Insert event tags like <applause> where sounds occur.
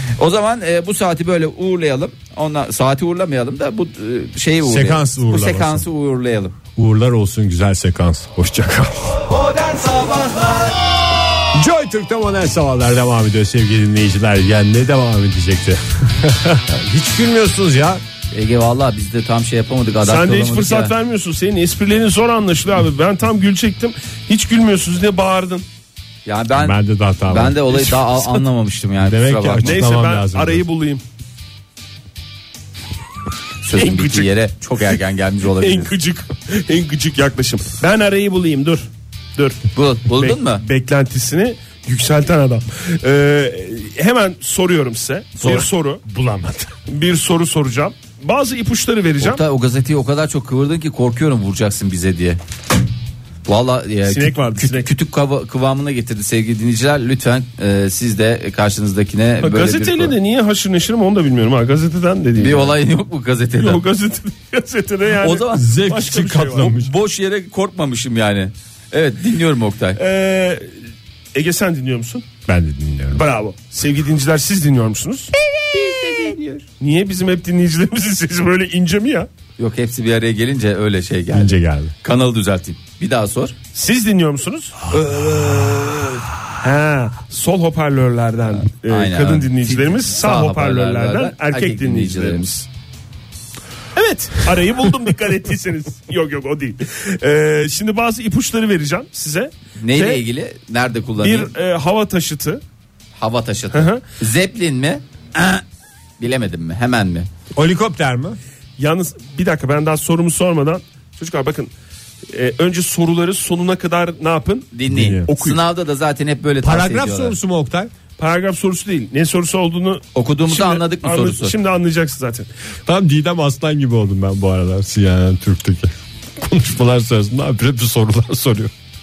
O zaman e, bu saati böyle uğurlayalım. Ondan saati uğurlamayalım da bu e, şeyi uğurlayalım. Sekansı Bu uğurlaması. sekansı uğurlayalım. Uğurlar olsun güzel sekans. Hoşça kal. Modern Sabahlar Joy Türk'te modern sabahlar devam ediyor sevgili dinleyiciler. Yani ne devam edecekti? <laughs> Hiç gülmüyorsunuz ya. Ege vallahi biz de tam şey yapamadık. Sen de hiç adapte fırsat olamadık ya. vermiyorsun. Senin esprilerin zor anlaşılıyor abi. Ben tam gülecektim. Hiç gülmüyorsunuz diye bağırdın. Yani ben, ben Ben de, de daha tamam. olayı daha al- anlamamıştım yani. Demek Kusura ki bakma. açık- Neyse Açıklamam ben lazım. arayı bulayım. en Sözün bittiği küçük- yere çok erken gelmiş En olabilir. gıcık, <laughs> en gıcık yaklaşım. Ben arayı bulayım dur. Dur. Bul, buldun Be- mu? Beklentisini yükselten adam. Ee, hemen soruyorum size. Bir soru. bulamadım. Bir soru soracağım. Bazı ipuçları vereceğim. Oktay o gazeteyi o kadar çok kıvırdın ki korkuyorum vuracaksın bize diye. Valla e, Sinek küt- vardı, küt- sinek. kütük kava- kıvamına getirdi sevgili dinleyiciler. Lütfen e, siz de karşınızdakine Ha, böyle gazeteyle bir, de niye haşır neşirim onu da bilmiyorum. Ha, gazeteden dediğim. bir olay yok mu gazetede? Yok gazete, gazetede <laughs> yani. o zaman Zevk Başka için bir şey var. katlanmış. boş yere korkmamışım yani. Evet dinliyorum Oktay. Ee, Ege sen dinliyor musun? Ben de dinliyorum. Bravo. Sevgili dinleyiciler siz dinliyor musunuz? Evet. Niye bizim hep dinleyicilerimizin sesi böyle ince mi ya? Yok hepsi bir araya gelince öyle şey geldi. Bence geldi. Kanalı düzelteyim. Bir daha sor. Siz dinliyor musunuz? Ha, sol hoparlörlerden e, Aynen. kadın dinleyicilerimiz, sağ, Sağ hoparlörlerden, hoparlörlerden erkek, erkek dinleyicilerimiz. Evet, arayı buldum dikkat <laughs> ettiyseniz. Yok yok o değil. Ee, şimdi bazı ipuçları vereceğim size. Neyle Ve ilgili? Nerede kullanayım? Şey, Bir e, hava taşıtı. Hava hı. taşıtı. Zeplin mi? <clears throat> Ah, Bilemedim mi? Hemen mi? Helikopter mi? Yalnız bir dakika ben daha sorumu sormadan çocuklar bakın e, önce soruları sonuna kadar ne yapın? Dinleyin. Dinliyorum. Okuyun. Sınavda da zaten hep böyle tavsiye Paragraf ediyorlar. sorusu mu Oktay? Paragraf sorusu değil. Ne sorusu olduğunu Okuduğumuzu anladık mı anla- sorusu? Şimdi anlayacaksın zaten. Tam Didem Aslan gibi oldum ben bu aralar CNN Türk'teki. Konuşmalar sırasında hep bir sorular soruyor.